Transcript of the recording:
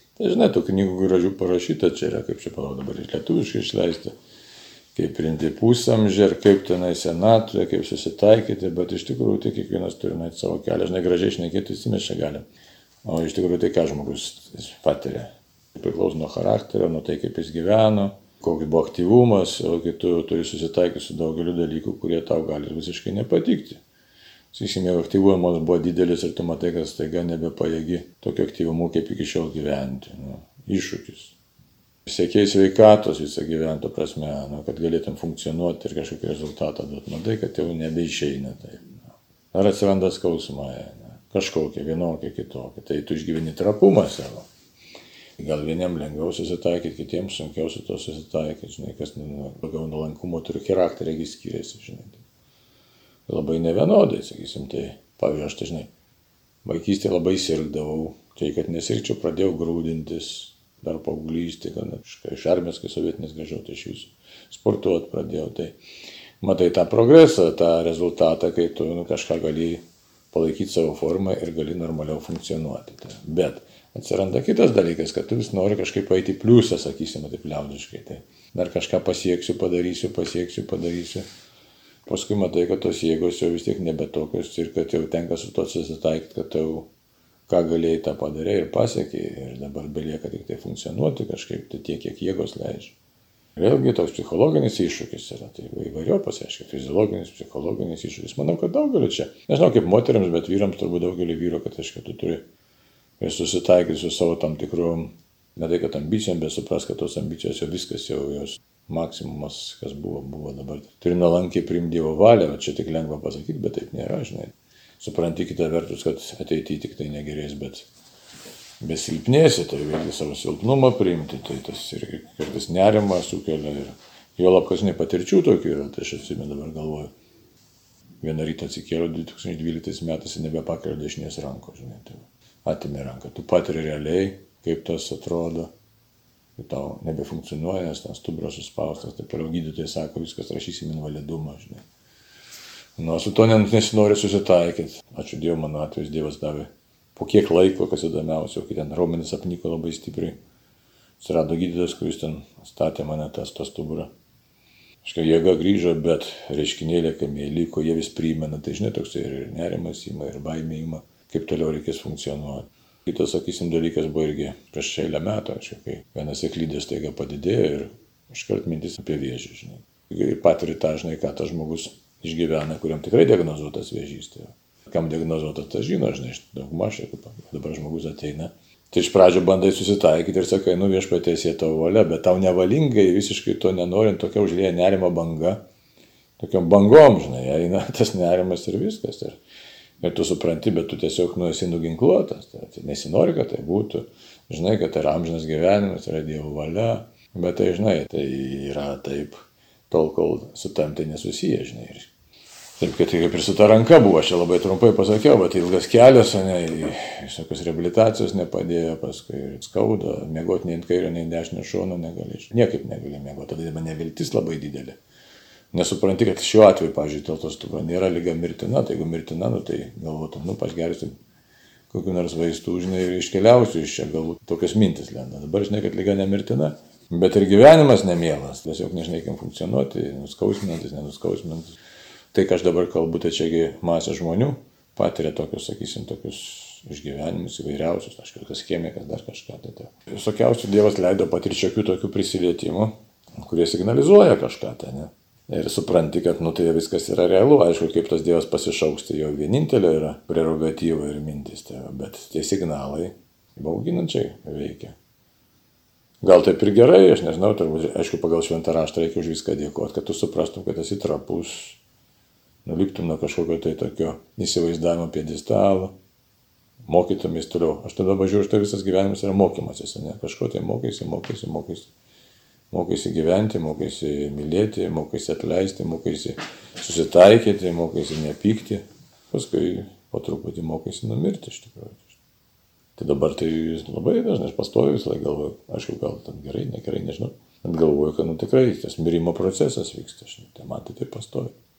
Tai žinai, tų knygų gražių parašyta čia yra, kaip čia parodo dabar ir lietuviškai išleista, kaip rinti pusamžį ir kaip tenai senatvė, kaip susitaikyti, bet iš tikrųjų tai kiekvienas turi nueiti savo kelią, žinai, gražiai išnekėti čia galim. O iš tikrųjų tai ką žmogus patiria. Priklauso nuo charakterio, nuo tai, kaip jis gyveno, koks buvo aktyvumas, o kai tu turi susitaikyti su daugeliu dalykų, kurie tau gali visiškai nepatikti. Sakysime, jeigu aktyvuojamas buvo didelis ir tu matai, kad staiga nebepajėgi tokio aktyvumu kaip iki šiol gyventi. Nu, iššūkis. Siekiai sveikatos visą gyvento prasme, nu, kad galėtum funkcionuoti ir kažkokį rezultatą duoti. Matai, kad jau nebeišeina taip. Nu. Ar atsiranda skausmai, kažkokia, vienokia, kitokia. Tai tu išgyveni trapumą savo. Gal vieniem lengviau susitaikyti, kitiems sunkiau su to susitaikyti, žinai, kas nu, daugiau nuolankumo turi charakteriai skiriasi, žinai. Labai nevienodai, sakysim, tai pavyzdžiui, aš tai žinai, vaikystėje labai sirgdavau, tai kad nesirgčiau, pradėjau grūdintis, dar paauglystė, kad iš armijos, kai sovietinės grįžau, tai iš jūsų sportuoti pradėjau. Tai matai tą progresą, tą rezultatą, kai tu nu, kažką gali palaikyti savo formą ir gali normaliau funkcionuoti. Tai. Bet atsiranda kitas dalykas, kad tu vis nori kažkaip eiti į pliusą, sakysime, taip liaudiškai. Tai dar kažką pasieksiu, padarysiu, pasieksiu, padarysiu. Paskui matai, kad tos jėgos jau vis tiek nebe tokios ir kad jau tenka su to susitaikyti, kad jau ką galėjai tą padarė ir pasiekė ir dabar belieka tik tai funkcionuoti kažkaip, tai tiek, kiek jėgos leidžia. Vėlgi toks psichologinis iššūkis yra, tai įvairiopas, aišku, fiziologinis, psichologinis iššūkis. Manau, kad daugeliu čia, nežinau kaip moteriams, bet vyrams turbūt daugelį vyro, kad, aišku, tu turi susitaikyti su savo tam tikrom, ne tai kad ambicijom, bet supras, kad tos ambicijos jau viskas jau jos maksimumas, kas buvo, buvo dabar. Turi nuolankiai priimti Dievo valią, čia tik lengva pasakyti, bet taip nėra, žinai. Supranti kitą vertus, kad ateityje tik tai negerės, bet besilpnėsi, tai vėlgi savo silpnumą priimti, tai tas ir kartais nerimą sukelia ir jo lapkasniai patirčių tokių yra, tai aš atsimenu dabar galvoju. Vieną rytą atsikėliau 2012 metais ir nebepakeliu dešinės rankos, žinai. Tai atėmė ranką. Tu patiri realiai, kaip tas atrodo, kai tau nebefunkcionuoja, nes ten stubras suspaustas, taip toliau gydytojai sako, viskas rašysim invalidumą, žinai. Nu, su to nesinori susitaikyti. Ačiū Dievui, mano atveju Dievas davė. Po kiek laiko, kas įdomiausia, kai ten raumenis apniko labai stipriai, atsirado gydytojas, kuris ten statė mane tas, tas stuburą. Aišku, jėga grįžo, bet reiškinėlė, kai jie liko, jie vis primena, tai žinai, toks ir nerimas įma, ir baimė įma kaip toliau reikės funkcionuoti. Kitas, sakysim, dalykas buvo irgi prieš eilę metų, aišku, kai vienas eklydės taiga padidėjo ir iškart mintis apie vėžį, žinai. Ir patiri tą, žinai, ką tas žmogus išgyvena, kuriam tikrai diagnozuotas vėžys. Tai kam diagnozuotas, tas žino, žinai, daugmaž, dabar žmogus ateina. Tai iš pradžio bandai susitaikyti ir sakai, nu viešpatėsie tavo valia, bet tau nevalingai, visiškai to nenorint, tokia užlėja nerimo banga, tokiam bangom, žinai, eina tas nerimas ir viskas. Ir Ir tu supranti, bet tu tiesiog nu esi nuginkluotas. Tai, tai nesinori, kad tai būtų. Žinai, kad tai yra amžinas gyvenimas, yra Dievo valia. Bet tai, žinai, tai yra taip, tol kol su tam tai nesusiję, žinai. Taip, kad tai kaip ir su ta ranka buvo, aš čia labai trumpai pasakiau, bet ilgas kelias, ne, visokios rehabilitacijos nepadėjo, paskui skauda, mėgoti nei ant kairio, nei ant dešinio šono negali. Niekaip negali mėgoti, tada man neviltis labai didelė nesupranti, kad šiuo atveju, pažiūrėjau, tos stubra nėra lyga mirtina, tai jeigu mirtina, nu, tai galvotum, nu, pagersim kokiu nors vaistų, žinai, ir iškeliausiu iš čia, galbūt tokios mintis lenda. Dabar žinai, kad lyga nemirtina, bet ir gyvenimas nemielas, tiesiog nežinai, kaip funkcionuoti, nuskausminantis, nenuskausminantis. Tai, ką aš dabar kalbu, tai čiagi masė žmonių patiria tokius, sakysim, tokius išgyvenimus įvairiausius, kažkokios chemikas, dar kažką. Tai, tai. Visokiausių Dievas leido patirti šiokių tokių prisilietimų, kurie signalizuoja kažką. Tai, ne? Ir supranti, kad nu, tai viskas yra realu, aišku, kaip tas Dievas pasišauks, tai jo vienintelė yra prerogatyva ir mintis, tai, bet tie signalai bauginančiai veikia. Gal taip ir gerai, aš nežinau, turbūt, aišku, pagal šventą raštą reikia už viską dėkoti, kad tu suprastum, kad esi trapus, nuliktum nuo kažkokio tai tokio įsivaizdavimo piedestalo, mokytumės toliau. Aš tada važiuoju, štai visas gyvenimas yra mokymasis, ne kažko tai mokaisi, mokaisi, mokaisi mokaisi gyventi, mokaisi mylėti, mokaisi atleisti, mokaisi susitaikyti, mokaisi nepykti, paskui po truputį mokaisi numirti iš tikrųjų. Tai dabar tai labai dažnai aš pastoju visą laiką galvoju, aišku, gal ten gerai, negerai, nežinau, bet galvoju, kad nu, tikrai tas mirimo procesas vyksta, žinai, tai man tai pastoju.